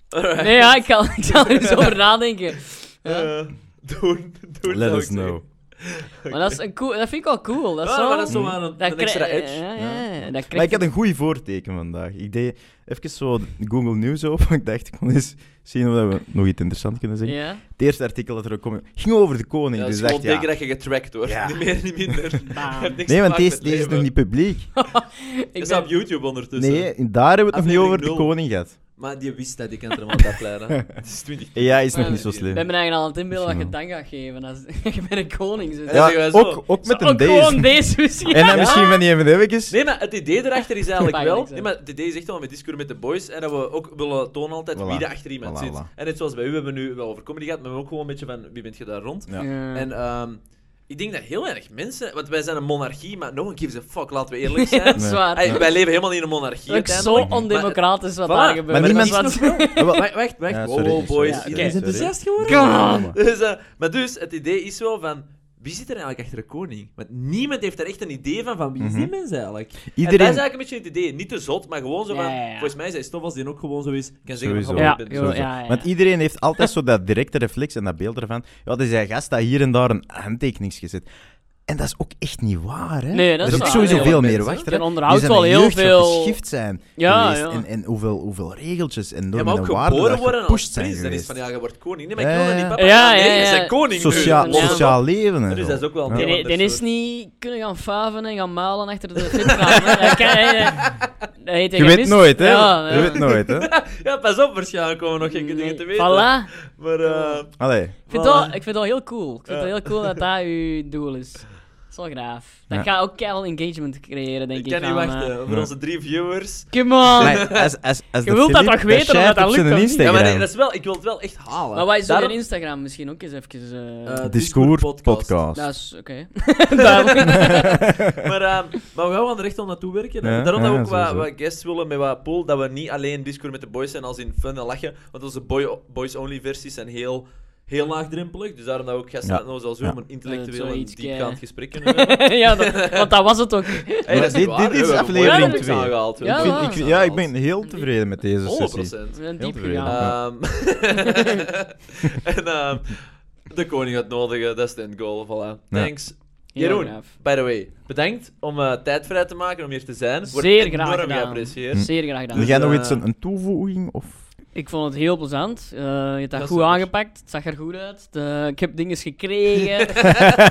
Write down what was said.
Alright. nee, ja, ik, zal- ik zal er eens over nadenken. Ja. Eh, Doen, doen. Let zou us ik zeggen. know. Maar dat, is een cool, dat vind ik wel cool. Dat is Ah, zo... maar dat is zo maar een, dat eh, een kri- extra edge. Ja, ja, ja, dat Maar krijg ik had een goed voorteken vandaag. Ik deed even zo Google News open. Ik dacht, ik kon eens zien of we nog iets interessants kunnen zeggen. Ja, Het eerste artikel dat er ook kwam, ging over de koning. Ja, het dus is ik gewoon dacht, ja. dikker dat je getrackt wordt. Ja. Niet meer, niet minder. Het bam. heeft niks te Nee, want maken deze, met deze is leven. nog niet publiek. Ik Het ben- staat op YouTube ondertussen. Nee, daar hebben we het nog niet Aflevering over nul. de koning gehad. Maar die wist dat, die kan er helemaal op afleiden. Het is 20. En jij is nog Ja, niet zo nee. We slim. hebben eigenlijk al aan het inbeelden dat je dank gaat geven als je bij de koning Ja, zit. dat zeggen wij Ja, zo. ook, ook met Ook een deze. gewoon deze misschien. En dan misschien van die M&M's. Nee, maar het idee erachter is eigenlijk Mag wel. niks, hè. Nee, maar het idee is echt wel met Discord met de boys. En dat we ook willen tonen altijd Voilà. wie er achter iemand Voilà, zit. voilà. En net zoals bij u we hebben we nu wel over comedy gehad, maar we hebben ook gewoon een beetje van wie bent je daar rond. Ja. En ehm, ik denk dat heel weinig mensen. Want wij zijn een monarchie, maar no one gives a fuck, laten we eerlijk zijn. Ah, dat Nee. is waar. Hey, Wij leven helemaal niet in een monarchie. Ook zo uiteindelijk. ondemocratisch wat Maar- daar Voilà. gebeurt. Maar niemand- Dat is wat- Ah, wel, Wacht, wacht, wacht. Ja, Wow, sorry, wow, sorry, boys. sorry, Je bent sorry. enthousiast geworden? Come on. Dus, eh, maar dus, het idee is wel van. wie zit er eigenlijk achter de koning? Want niemand heeft er echt een idee van, van wie is die Mhm. mens eigenlijk? En dat is Iedereen... eigenlijk een beetje het idee. Niet te zot, maar gewoon zo van... Ja, ja, ja. Volgens mij zijn stof als die ook gewoon zo is. Kan zeggen Sowieso. van, Ja, ik ben joh, zo. Sowieso. ja, ja. Want iedereen heeft altijd zo dat directe reflex en dat beeld ervan. Ja, dat is een gast dat hier en daar een handtekening gezet. En dat is ook echt niet waar, hè? Nee, dat er is zit waar. sowieso Nee, veel want meer mensen- wachter. Je hè. onderhoudt Die zijn wel een heel jeugd wat veel- geschift zijn Ja, geweest. ja. En, en hoeveel, hoeveel regeltjes en Ja, normen maar ook en waarden geboren dat worden als gepusht zijn prins. Dan is geweest. van, ja, je wordt koning. Nee, maar ik Ja, wil dat ja. niet, papa. Ja, nee, ja, je ja. bent koning nu. Sociaal, Ja. sociaal leven en Dus zo. dat is ook wel een Ja. Die, heel die, ander die is soort. niet kunnen gaan faven en gaan malen achter de fitkraam. hè. Hij kan- hij- hij- hij heeft Je geen weet mist. nooit, hè? Ja, Je ja. weet nooit, hè? Ja, pas op, waarschijnlijk komen we nog gekke dingen te weten. Voilà. Maar, eh, Allee. Ik vind, Voilà. dat, ik vind dat heel cool. Ik vind Ja. het heel cool dat dat uw doel is. Dat is wel graaf. Dat Ja. gaat ook keihard engagement creëren, denk ik ik. kan niet eh. van, wachten voor Ja. onze drie viewers. eh, Come on! Maar als, als, als Je wilt dat Filip- toch weten, schijnt omdat dat op lukt zijn toch niet? Ja, Instagram. maar nee, dat is wel, ik wil het wel echt halen. maar wij zullen Daarom- in Instagram misschien ook eens even... eh, Eh, Discours Discours-podcast. podcast. dat is... Oké. Duidelijk. maar, ehm, maar we gaan er echt al naartoe werken. Ja, Daarom dat we ja, ook wat, sowieso. wat guests willen met wat pool. Dat we niet alleen Discord met de boys zijn als in fun en lachen. Want onze boy, boys-only versies zijn heel, heel laagdrempelig. Dus daarom dat we ook gasten Ja. hadden zoals u Ja. om een intellectueel en Eh, zoiets, diepgaand eh. gesprek kunnen hebben. ja, dat- want dat was het ook. Hey, dat is niet Dit- waar, dit hè. is We hebben aflevering mooie topics twee. aangehaald. We Ja, hebben Ik vind- mooie ik vind- waar. topics ja, ik aangehaald. ben heel tevreden met deze sessie. 100%. We zijn diep tevreden. gegaan. Ehm, en ehm, de koning uitnodigen, dat is de end goal. Voilà. Ja. Thanks. Heel Eh, Jeroen, graaf. by the way, bedankt om eh, tijd vrij te maken om hier te zijn. Wordt Zeer enorm graag gedaan. geapprecieerd. Mm. Zeer graag Wil gedaan. jij Dus, nog eh, iets, een, een toevoeging? Of... Ik vond het heel plezant. Eh, je hebt dat Dat is goed super. aangepakt. Het zag er goed uit. De- ik heb dingen gekregen.